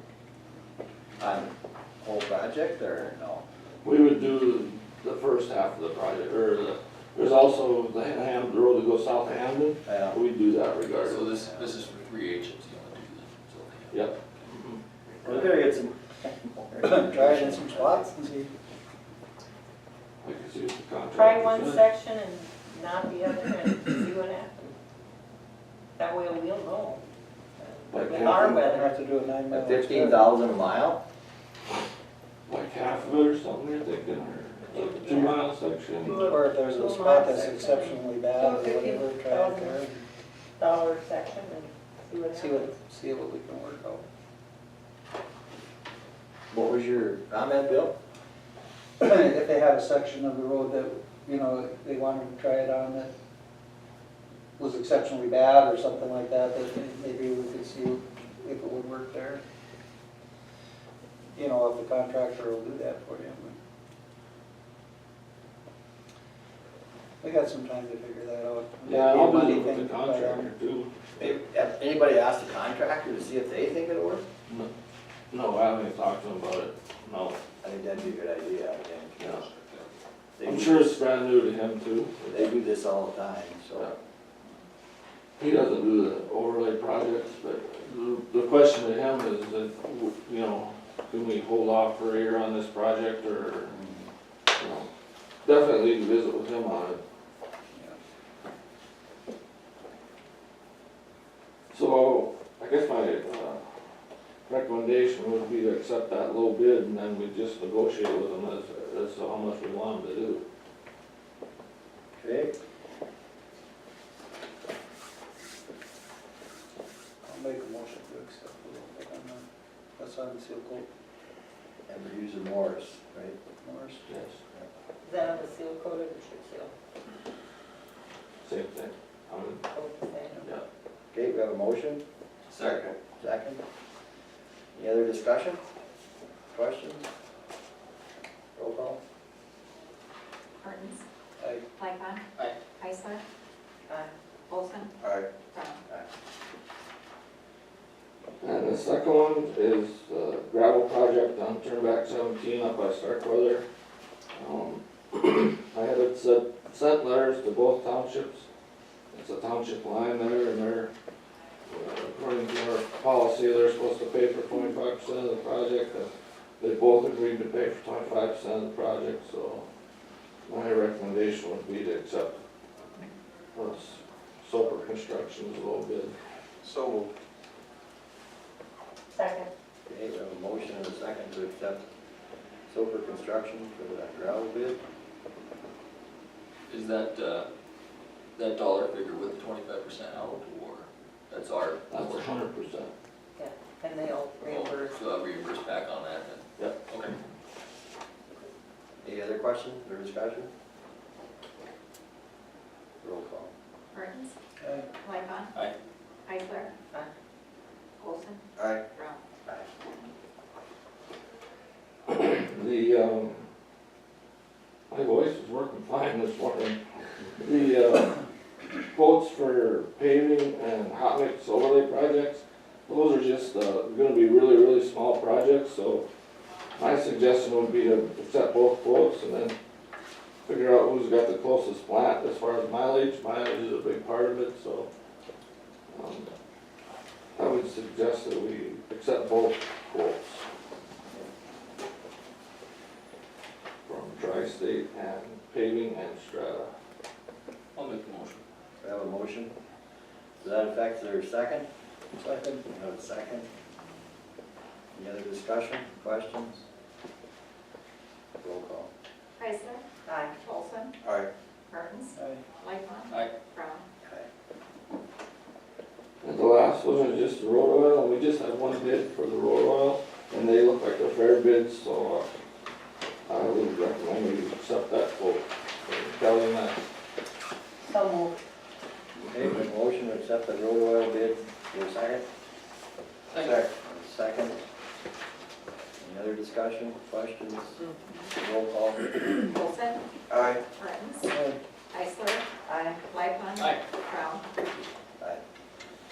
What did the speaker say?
project or no? We would do the first half of the project, or the, there's also the Ham, the road that goes south of Hamden, Yeah. Um, we do that So regardless. this, this is for three agents, you want to do that? Yep, We're gonna get some. Try it in some spots and see. I can see what the contract. Try is. one section and not the other and see what happens. That way we'll know. Like With our half, We're gonna weather, have to do a nine mile. At fifteen thousand a mile? like half of it or something, you're thinking, or like a two mile section. Or if there's a spot that's exceptionally bad or whatever, try it there. dollar section and see what and See happens. what, see what we can work out. What was your comment, Bill? If they had a section of the road that, you know, they wanted to try it on that was exceptionally bad or something like that, that maybe we could see if it would work there. You know, if the contractor will do that for you. We got some time to figure that out. Yeah, I'll Money do it with thing, the but, um, contractor too. Have have anybody asked the contractor to see if they think it'll work? No, I haven't even talked to him about it, no, I think that'd be a good idea, I think. yeah. They I'm do- sure it's brand new to him too. They do this all the time, so. He doesn't do the overlay projects, but the, the question to him is if, you know, can we hold off for a year on this project or, you know, definitely need to visit with him on it. So I guess my, uh, recommendation would be to accept that low bid and then we just negotiate with him as, as to how much we want him to do. Okay. I'll make a motion to accept the little bit on that. That's on seal coat, And we're using Morris, right? Morris. Yes, Is that on the seal coated or should seal? same thing. I mean, Both the same. yeah. Okay, we have a motion, Second. second. Any other discussion? Questions? Roll call? Martins, Aye. Lightcon. Aye. Heisler, Aye. Olson, Aye. Brown. And the second one is uh, gravel project on Turnback Seventeen up by Starkweather. Um, I had it sent, sent letters to both townships. It's a township line there and they're, uh, according to our policy, they're supposed to pay for twenty-five percent of the project. and They both agreed to pay for twenty-five percent of the project, so my recommendation would be to accept uh, Soper Construction's low bid. So. Second. Okay, we have a motion and a second to accept Soper Construction for the gravel bid. Is that, uh, that dollar figure with twenty-five percent out or that's our? That's a hundred percent. And they'll reimburse. So I'll reimburse back on that then? Yep. Okay. Any other questions or discussion? Roll call. Martins, Aye. Lightcon. Aye. Heisler. Aye. Olson, Aye. Brown. The, um, my voice is working fine this morning. The, uh, quotes for paving and hot mix overlay projects, those are just, uh, gonna be really, really small projects, so my suggestion would be to accept both quotes and then figure out who's got the closest plant as far as mileage. Mileage is a big part of it, so, um, I would suggest that we accept both quotes. from Tri-State and Paving and Strata. I'll make the motion. We have a motion. Does that affect their second? Second. We have a second. Any other discussion, questions? Roll call. Heisler, Aye. Olson, Aye. Martins, Aye. Lightcon. Aye. Brown. Aye. And the last one is just the road oil, and we just had one bid for the road oil, and they look like a fair bid, so uh, I would recommend we accept that quote. Kelly, that So moved. Okay, we have a motion to accept the road oil bid. Your second? Second. Second. Any other discussion, questions? Roll call. Olson, Aye. Martins, Aye. Heisler. Aye. Lightcon. Aye. Brown.